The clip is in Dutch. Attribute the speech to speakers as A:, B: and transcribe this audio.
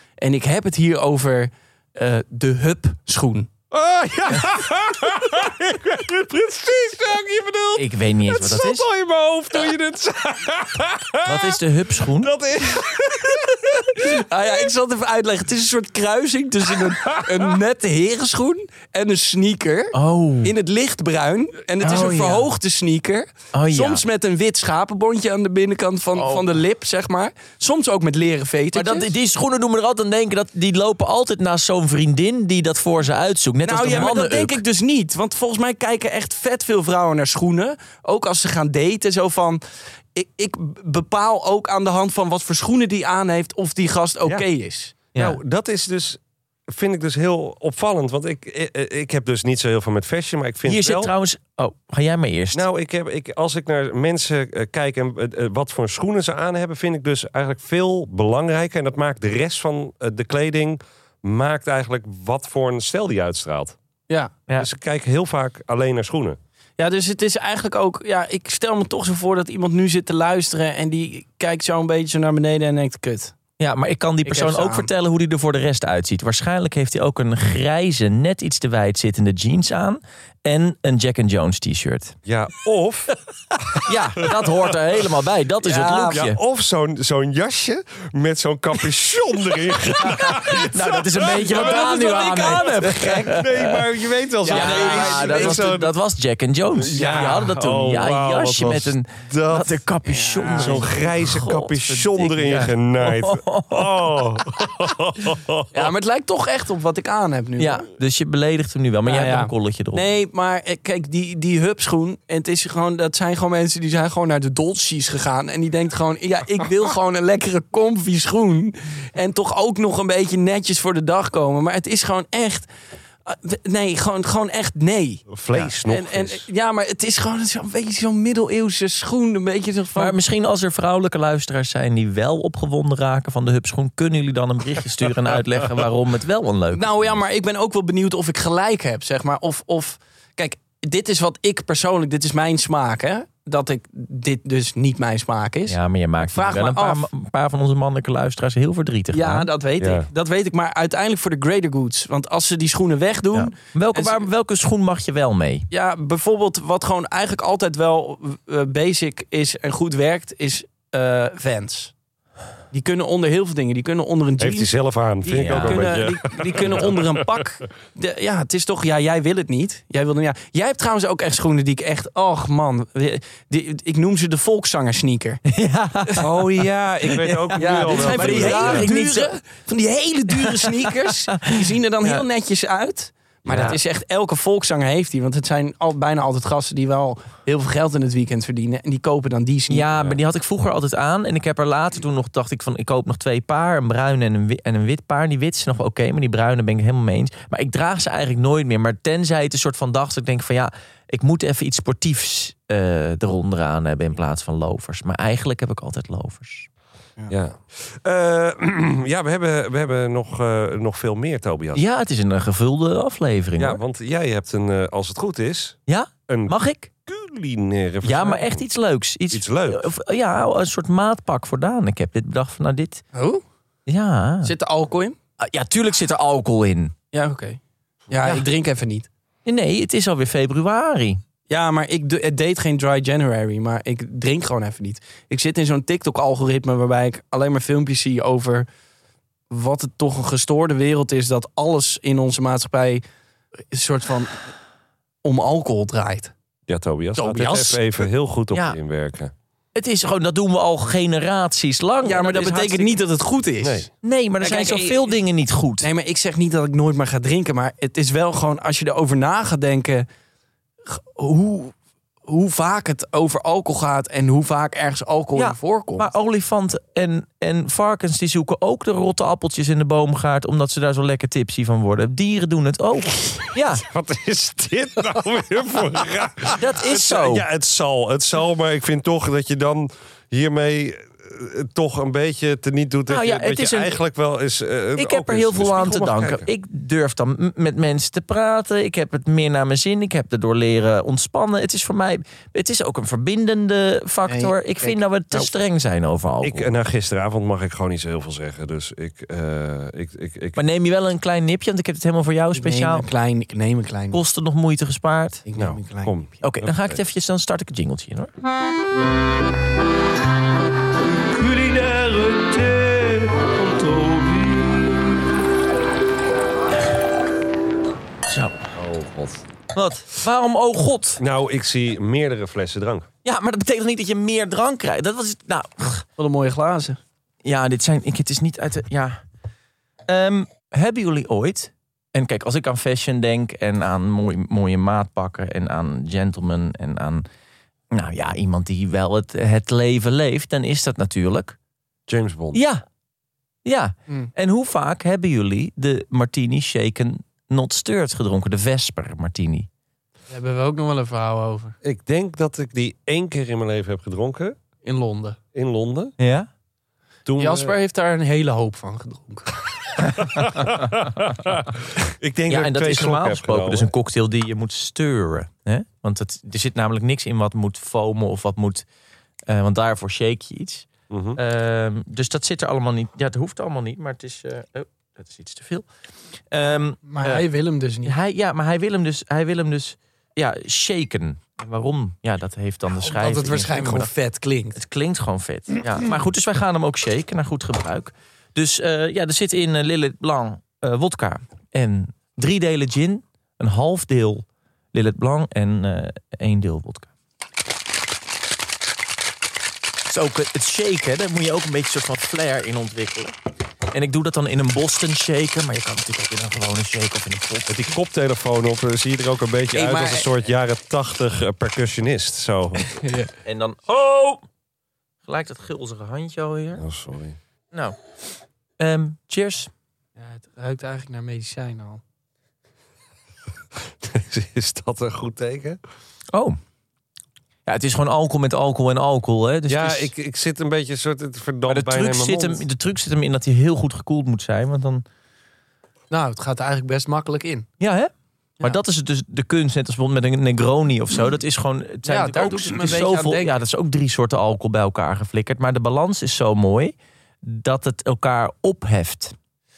A: En ik heb het hier over eh, de hupschoen.
B: Oh ja! ik weet nu precies wat je bedoelt.
C: Ik weet niet eens wat
B: Het
C: dat
B: zat
C: is.
B: al in mijn hoofd toen je dit zei.
C: Wat is de hupschoen?
B: Dat is...
A: Ah ja, ik zal het even uitleggen. Het is een soort kruising tussen een, een nette herenschoen en een sneaker.
C: Oh,
A: In het lichtbruin. En het is
C: Oh,
A: een
C: ja.
A: verhoogde sneaker.
C: Oh, ja. Oh.
A: Soms met een wit schapenbondje aan de binnenkant van, van de lip, zeg maar. Soms ook met leren dus.
C: Maar
A: vetertjes.
C: dat, die schoenen doen me er altijd aan denken dat die lopen altijd naast zo'n vriendin die dat voor ze uitzoekt. Net als
A: nou
C: de
A: ja, maar
C: mannen.
A: dat denk ik dus niet. Want volgens mij kijken echt vet veel vrouwen naar schoenen. Ook als ze gaan daten. Zo van, ik, ik bepaal ook aan de hand van wat voor schoenen die aan heeft... of die gast oké is.
C: Ja.
B: Nou, dat is dus... Vind ik dus heel opvallend. Want ik, ik, ik heb dus niet zo heel veel met fashion, maar ik vind
C: Hier
B: wel...
C: zit trouwens. Oh, ga jij maar eerst.
B: Nou, ik heb, ik, als ik naar mensen eh, kijk en eh, eh, wat voor schoenen ze aan hebben, vind ik dus eigenlijk veel belangrijker. En dat maakt de rest van eh, de kleding, maakt eigenlijk wat voor een stijl die uitstraalt.
A: Ja.
C: Ja.
B: Dus ik kijk heel vaak alleen naar schoenen.
A: Ja, dus het is eigenlijk ook. Ja, ik stel me toch zo voor dat iemand nu zit te luisteren. en die kijkt zo een beetje zo naar beneden en denkt: kut.
C: ja, maar ik kan die
A: Ik heb
C: persoon
A: ze
C: ook
A: aan.
C: vertellen hoe die er voor de rest uitziet. Waarschijnlijk heeft hij ook een grijze, net iets te wijd zittende jeans aan. En een Jack and Jones t-shirt.
B: Ja, of,
C: Ja, dat hoort er helemaal bij. Dat is
A: Ja,
C: het
B: ja,
C: lookje.
B: of zo'n zo'n jasje met zo'n capuchon erin.
C: Nou, dat is een beetje wat
B: maar dat
C: Daan
B: is
C: nu
B: wat
C: aan
B: ik
C: heeft.
B: nee, maar je weet wel zo'n
C: Ja,
B: ding.
C: ja, dat,
B: Ik
C: was,
B: zo'n-
C: dat was Jack and Jones. Ja,
B: Ja,
C: die hadden dat toen.
B: oh,
C: ja,
B: wauw,
C: een
B: wat
C: jasje
B: was
C: met een,
B: dat?
C: wat een capuchon.
B: Zo'n grijze capuchon
C: Godverdikke,
B: erin
C: ja.
B: genaaid. Oh.
A: Ja, maar het lijkt toch echt op wat ik aan heb nu.
C: Ja,
A: hoor.
C: dus je beledigt hem nu wel. Maar
A: Ja,
C: jij hebt
A: ja.
C: een kolletje erop.
A: Nee, maar eh, kijk, die, die hupschoen. En het is gewoon, dat zijn gewoon mensen die zijn gewoon naar de Dolce's gegaan. En die denkt gewoon, ja, ik wil gewoon een lekkere comfy schoen. En toch ook nog een beetje netjes voor de dag komen. Maar het is gewoon echt. Ah, d- Nee, gewoon, gewoon echt nee.
B: Vlees nog.
A: En, en, ja, maar het is gewoon zo'n beetje zo'n middeleeuwse schoen. Een beetje zo van...
C: Maar misschien als er vrouwelijke luisteraars zijn die wel opgewonden raken van de hupschoen, kunnen jullie dan een berichtje sturen en uitleggen waarom het wel een leuk is.
A: Nou ja, maar ik ben ook wel benieuwd of ik gelijk heb, zeg maar. Of, of kijk, dit is wat ik persoonlijk, dit is mijn smaak, hè? Dat ik dit dus niet mijn smaak is.
C: Ja, maar je maakt
A: Vraag
C: hier wel
A: me
C: een paar,
A: af.
C: een paar van onze mannelijke luisteraars heel verdrietig.
A: Ja,
C: aan.
A: dat weet
B: Ja.
A: ik. Dat weet ik. Maar uiteindelijk voor de greater goods. Want als ze die schoenen wegdoen.
C: Ja.
A: Ja.
C: Welke,
A: En ze-
C: waar- welke schoen mag je wel mee?
A: bijvoorbeeld wat gewoon eigenlijk altijd wel eh, basic is en goed werkt, is eh Vans. Die kunnen onder heel veel dingen. Die kunnen onder een
B: Heeft hij
A: jeans.
B: zelf aan.
A: Die,
B: Vind ik ook wel een
A: kunnen,
B: beetje.
A: die, die kunnen onder een pak. De- ja, het is toch. Ja, jij wil het niet. Jij, wil, ja. jij hebt trouwens ook echt schoenen die ik echt. Och man. Die- die- ik noem ze de volkszanger sneaker.
B: Oh ja, ik weet ook nu al wel.
A: dit zijn van die,
C: die raar
A: hele
C: ik niet
A: dure, van die hele dure sneakers. Die zien er dan
C: Ja.
A: heel netjes uit. Maar
C: Ja.
A: dat is echt, elke volkszanger heeft die. Want het zijn al, bijna altijd gasten die wel heel veel geld in het weekend verdienen. En die kopen dan die sneakers.
C: Ja, maar die had ik vroeger altijd aan. En ik heb er later toen nog, dacht ik van, ik koop nog twee paar. Een bruin en een wit, en een wit paar. Die wit is nog wel oké, maar die bruine ben ik helemaal mee eens. Maar ik draag ze eigenlijk nooit meer. Maar tenzij het een soort van dag is dat ik denk van, ja, ik moet even iets sportiefs eh eronder aan hebben in plaats van lovers. Maar eigenlijk heb ik altijd lovers.
B: Ja, Eh, ja we, hebben, we hebben nog, eh, nog veel meer, Tobias.
C: Ja, het is een eh, gevulde aflevering.
B: Ja,
C: hoor.
B: want jij hebt een, eh, als het goed is,
C: Ja?
B: een
C: Mag ik?
B: culinaire
C: Ja,
B: verzameling.
C: maar echt iets leuks. Iets,
B: Iets leuks.
C: Of, eh, ja, een soort maatpak voor Daan. Ik heb dit bedacht van, nou dit...
A: Oh,
C: Ja.
A: zit er alcohol in?
C: Ah, Ja, tuurlijk zit er alcohol in.
A: Ja, oké. Ja, ik drink even niet.
C: Nee, het is alweer februari.
A: Ja, maar ik do- het deed geen dry January, maar ik drink gewoon even niet. Ik zit in zo'n TikTok-algoritme waarbij ik alleen maar filmpjes zie over wat het toch een gestoorde wereld is dat alles in onze maatschappij een soort van om alcohol draait.
B: Ja, Tobias, laat dit
A: Tobias.
B: even, even heel goed op
C: Ja.
B: je inwerken.
C: Het is gewoon, dat doen we al generaties lang.
A: Ja,
C: En
A: maar dat
C: is
A: betekent
C: hartstikke-
A: niet dat het goed is.
B: Nee.
C: Nee, maar er
A: Kijk,
C: zijn
A: kijk,
C: zoveel
A: ik-
C: dingen niet goed.
A: Nee, maar ik zeg niet dat ik nooit meer ga drinken. Maar het is wel gewoon, als je erover na gaat denken... g- hoe, hoe vaak het over alcohol gaat... en hoe vaak ergens alcohol
C: Ja,
A: in voorkomt.
C: Maar olifanten en, en varkens die zoeken ook de rotte appeltjes in de boomgaard... omdat ze daar zo lekker tipsy van worden. Dieren doen het ook. ja,
B: Wat is dit nou weer voor raar?
C: dat
B: Het
C: is
B: zal-
C: zo.
B: Ja, het zal, het zal, maar ik vind toch dat je dan hiermee eh, toch een beetje teniet doet. Dat
C: Nou ja,
B: je, dat
C: het
B: je
C: is een-
B: eigenlijk wel eens. eh,
C: Ik
B: ook
C: heb er
B: eens
C: heel
B: in de
C: veel aan te
B: spiegel mag
C: danken.
B: kijken.
C: Ik durf dan m- met mensen te praten. Ik heb het meer naar mijn zin. Ik heb erdoor leren ontspannen. Het is voor mij, het is ook een verbindende factor.
A: Nee,
C: ik
A: kijk,
C: vind dat we te
A: nou,
C: streng zijn over alcohol.
B: Ik, eh, nou, gisteravond mag ik gewoon niet zo heel veel zeggen. Dus ik. eh, ik, ik, ik
C: maar neem je wel een klein nipje, want ik heb het helemaal voor jou
A: Ik Dus neem
C: speciaal.
A: een klein, ik neem een klein.
C: Kosten nog moeite gespaard.
A: Ik neem
B: nou,
A: een klein.
B: kom.
C: Oké, dan ga ik het eventjes, dan start ik het jingeltje in hoor. Zo.
B: Oh, god.
C: Wat? Waarom, oh god?
B: Nou, ik zie meerdere flessen drank.
C: Ja, maar dat betekent niet dat je meer drank krijgt. Dat was het. Nou,
A: Wat een mooie glazen.
C: ja, dit zijn. Ik, het is niet uit de. Ja. Ehm, hebben jullie ooit. En kijk, als ik aan fashion denk en aan mooi, mooie maatpakken en aan gentlemen en aan. Nou ja, iemand die wel het, het leven leeft, dan is dat natuurlijk.
B: James Bond.
C: Ja. Ja.
A: Hmm.
C: En hoe vaak hebben jullie de martini shaken not stirred gedronken? De Vesper martini.
A: Daar hebben we ook nog wel een verhaal over.
B: Ik denk dat ik die één keer in mijn leven heb gedronken.
A: In Londen.
B: In Londen.
C: Ja?
B: Toen we-
A: Jasper heeft daar een hele hoop van gedronken.
B: eh, ik denk
C: Ja,
B: dat
C: en
B: ik
C: dat
B: twee
C: is normaal
B: slokken heb
C: gesproken dus
B: genomen.
C: een cocktail die je moet stirren. Hè? Want het, er zit namelijk niks in wat moet foamen of wat moet... eh, want daarvoor shake je iets.
B: Mhm.
C: Ehm, dus dat zit er allemaal niet. Ja, het hoeft allemaal niet, maar het is... eh, oh, dat is iets te veel. Ehm,
A: Maar
C: Eh,
A: hij wil hem dus niet.
C: hij, ja, maar hij wil hem dus, hij wil hem dus ja, shaken. En waarom? Ja, dat heeft dan de schrijver...
A: Want het waarschijnlijk
C: ingevoerd.
A: gewoon vet klinkt.
C: Het klinkt gewoon vet. Ja. Maar goed, dus wij gaan hem ook shaken naar goed gebruik. Dus eh, ja, er zit in eh, Lillet Blanc eh wodka en drie delen gin, een half deel Lillet Blanc en eh, één deel wodka. Het is ook eh, het shaken, daar moet je ook een beetje soort van flair in ontwikkelen. En ik doe dat dan in een Boston shaker, maar je kan natuurlijk ook in een gewone shaker of in een pot.
B: Met die koptelefoon op eh, zie je er ook een beetje
A: Hey,
B: uit
A: maar-
B: als een soort jaren tachtig eh, percussionist. Zo.
C: En dan, oh! Gelijk dat gulzige handje alweer.
B: Oh, sorry.
C: Nou, ehm, cheers.
A: Ja, het ruikt eigenlijk naar medicijn al.
B: Is, is dat een goed teken?
C: Oh. Ja, het is gewoon alcohol met alcohol en alcohol. Hè? Dus
B: ja,
C: het is-
B: ik, ik zit een beetje een soort het
C: maar
B: verdampt
C: de
B: bijna
C: truc,
B: in mijn
C: zit hem,
B: mond.
C: de truc zit hem in dat hij heel goed gekoeld moet zijn. Want dan...
A: Nou, het gaat eigenlijk best makkelijk in.
C: Ja, hè? Maar dat is het dus de kunst, net als bijvoorbeeld met een Negroni of zo. Dat is gewoon. Het zijn
A: Mm. Ja,
C: natuurlijk
A: daar
C: ook,
A: doet het me
C: is
A: een beetje aan denken.
C: Ja, dat is ook drie soorten alcohol bij elkaar geflikkerd. Maar de balans is zo mooi dat het elkaar opheft.